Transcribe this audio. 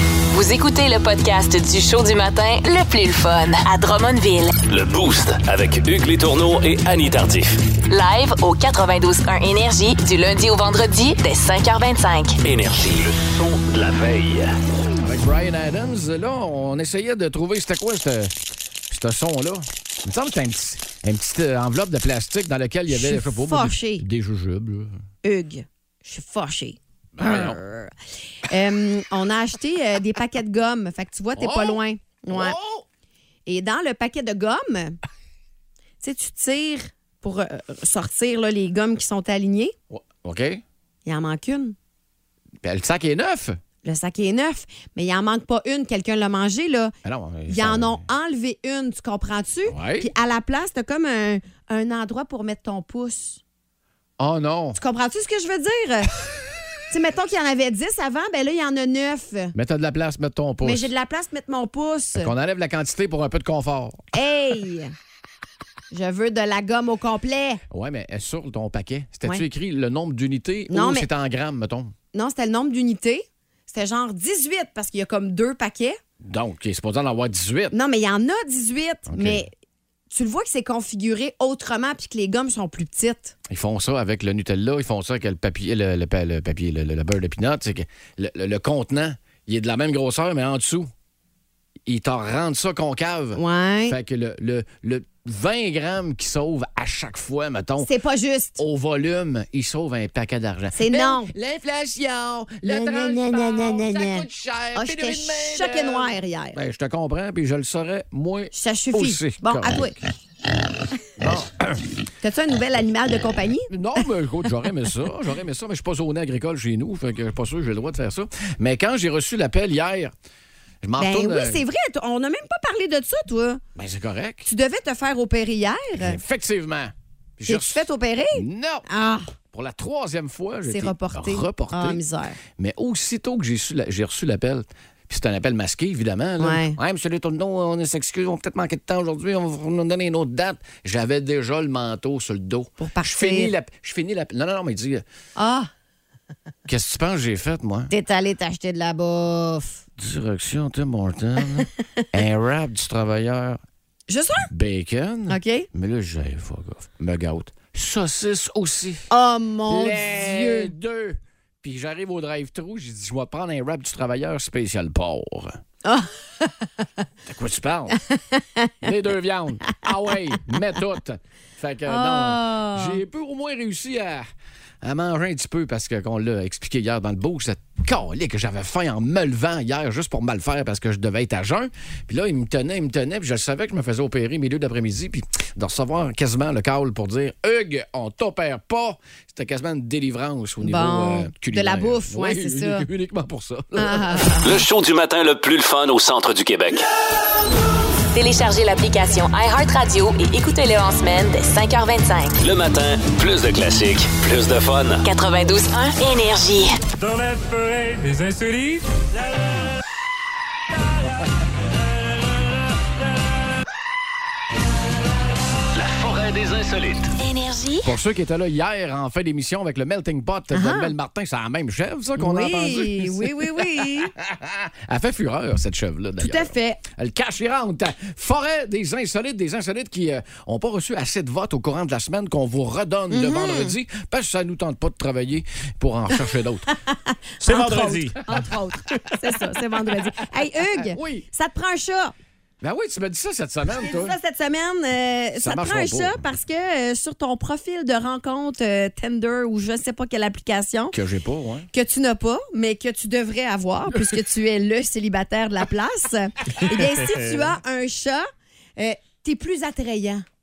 Vous écoutez le podcast du show du matin le plus le fun à Drummondville. Le Boost avec Hugues Létourneau et Annie Tardif. Live au 92.1 Énergie du lundi au vendredi dès 5h25. Énergie. Le son de la veille. Avec Brian Adams, là, on essayait de trouver c'était quoi ce, ce son-là. Il me semble que c'était une, petit- une petite euh, enveloppe de plastique dans laquelle il y avait Je je suis sais pas, moi, fâchée. des, des jujubes. là. Hugues, je suis fâchée. Ben non. Euh, euh, on a acheté euh, des paquets de gomme. Fait que tu vois, t'es pas Oh! loin. Ouais. Oh! Et dans le paquet de gomme, tu sais, tu tires pour euh, sortir là, les gommes qui sont alignées. Ouais, OK. Ben, Il en manque une. le sac est neuf. Le sac est neuf, mais il en manque pas une. Quelqu'un l'a mangé, là. Ben non, mais Ils ça- en ont enlevé une, tu comprends-tu? Ouais. Puis à la place, t'as comme un, un endroit pour mettre ton pouce. Oh non. Tu comprends-tu ce que je veux dire? tu sais, mettons qu'il y en avait 10 avant, ben là, il y en a 9. Mais t'as de la place, mets ton pouce. Mais j'ai de la place pour mettre mon pouce. Fait qu'on enlève la quantité pour un peu de confort. Hey! Je veux de la gomme au complet. Ouais, mais sur ton paquet, c'était-tu Ouais. écrit le nombre d'unités Non, ou mais- c'était en grammes, mettons? Non, c'était le nombre d'unités. C'était genre 18 parce qu'il y a comme deux paquets. Donc, il est supposé en avoir 18. Non, mais il y en a 18, mais tu le vois que c'est configuré autrement puis que les gommes sont plus petites. Ils font ça avec le Nutella, ils font ça avec le papier, le, le pa- le papier, le, le- le beurre de pinot. C'est que le, le- le contenant, il est de la même grosseur, mais en dessous, ils t'en rendent ça concave. Ouais. Fait que le, le- le 20 grammes qu'ils sauvent à chaque fois, mettons, C'est pas juste. au volume, ils sauvent un paquet d'argent. C'est non. L'inflation, Nan, le nan, nan, transport, nan, nan, nan. ça coûte cher. Ah, pénurie j'étais de main-d'œuvre. choqué noir hier. Ben, je te comprends, puis je le saurais, moi. Ça suffit. Aussi, bon, à toi. correct. T'as-tu un nouvel animal de compagnie? Non, mais écoute, j'aurais aimé ça. J'aurais aimé ça, mais je suis pas zoné agricole chez nous. Fait que je suis pas sûr que j'ai le droit de faire ça. Mais quand j'ai reçu l'appel hier, je m'en Ben retourne. oui, euh, c'est vrai. t- On n'a même pas parlé de ça, toi. Ben, c'est correct. Tu devais te faire opérer hier. Ben, Effectivement. Puis j'ai T'es-tu reçu- fait opérer? Non! Ah, Pour la troisième fois, j'ai c'est été reporté. reporté. Ah, misère. Mais aussitôt que j'ai su la- j'ai reçu l'appel, puis c'est un appel masqué, évidemment. Là. Ouais. monsieur Letourneau, on s'excuse, on va peut-être manquer de temps aujourd'hui, on va nous donner une autre date. J'avais déjà le manteau sur le dos. Pour partir. Je finis la. Je finis la non, non, non, mais il dit, euh, Ah, qu'est-ce que tu penses que j'ai fait, moi? t'es allé t'acheter de la bouffe. Direction Tim Hortons, un rap du travailleur Juste bacon. un? OK. Mais là, j'ai fuck off. Me gâte. Saucisse aussi. Oh, mon Les Dieu. deux. Puis j'arrive au drive-thru, j'ai dit, je vais prendre un rap du travailleur spécial porc. Ah. De quoi tu parles? Les deux viandes. Ah ouais, mets toutes. Fait que Ah. non, j'ai peu au moins réussi à, à manger un petit peu parce que, qu'on l'a expliqué hier dans le beau, cette calée que j'avais faim en me levant hier juste pour mal faire parce que je devais être à jeun. Puis là, il me tenait, il me tenait, puis je savais que je me faisais opérer milieu d'après-midi, puis de recevoir quasiment le call pour dire Hugues, on t'opère pas. C'était quasiment une délivrance au niveau Bon, euh, culinaire. de la bouffe, ouais, Oui, c'est ça. Uniquement pour ça. Ah, Le show du matin le plus le fun au centre du Québec. Téléchargez l'application iHeartRadio et écoutez-le en semaine dès 5h25. Le matin, plus de classiques, plus de fun. 92.1 Énergie. Dans la forêt des insolites. La forêt des insolites. Énergie. Pour ceux qui étaient là hier en fin d'émission avec le Melting Pot de Mel Martin, c'est la même chèvre, ça, qu'on a oui, entendu. oui, oui, oui. Elle fait fureur, cette chèvre-là, Tout d'ailleurs. à fait. Elle cache et rentre. Forêt des insolites, des insolites qui n'ont pas reçu assez de votes au courant de la semaine qu'on vous redonne Mm-hmm. le vendredi parce que ça nous tente pas de travailler pour en chercher d'autres. C'est Entre vendredi. autres, entre autres. C'est ça, c'est vendredi. Hey, Hugues, Oui. ça te prend un chat. Ben oui, tu m'as dit ça cette semaine, J'ai toi. dit ça cette semaine. euh, Ça ça, te marchera prend un pas. chat parce que euh, sur ton profil de rencontre euh, Tinder ou je ne sais pas quelle application Que j'ai pas, ouais. que tu n'as pas, mais que tu devrais avoir puisque tu es le célibataire de la place, eh bien, si tu as un chat, euh, t'es plus attrayant.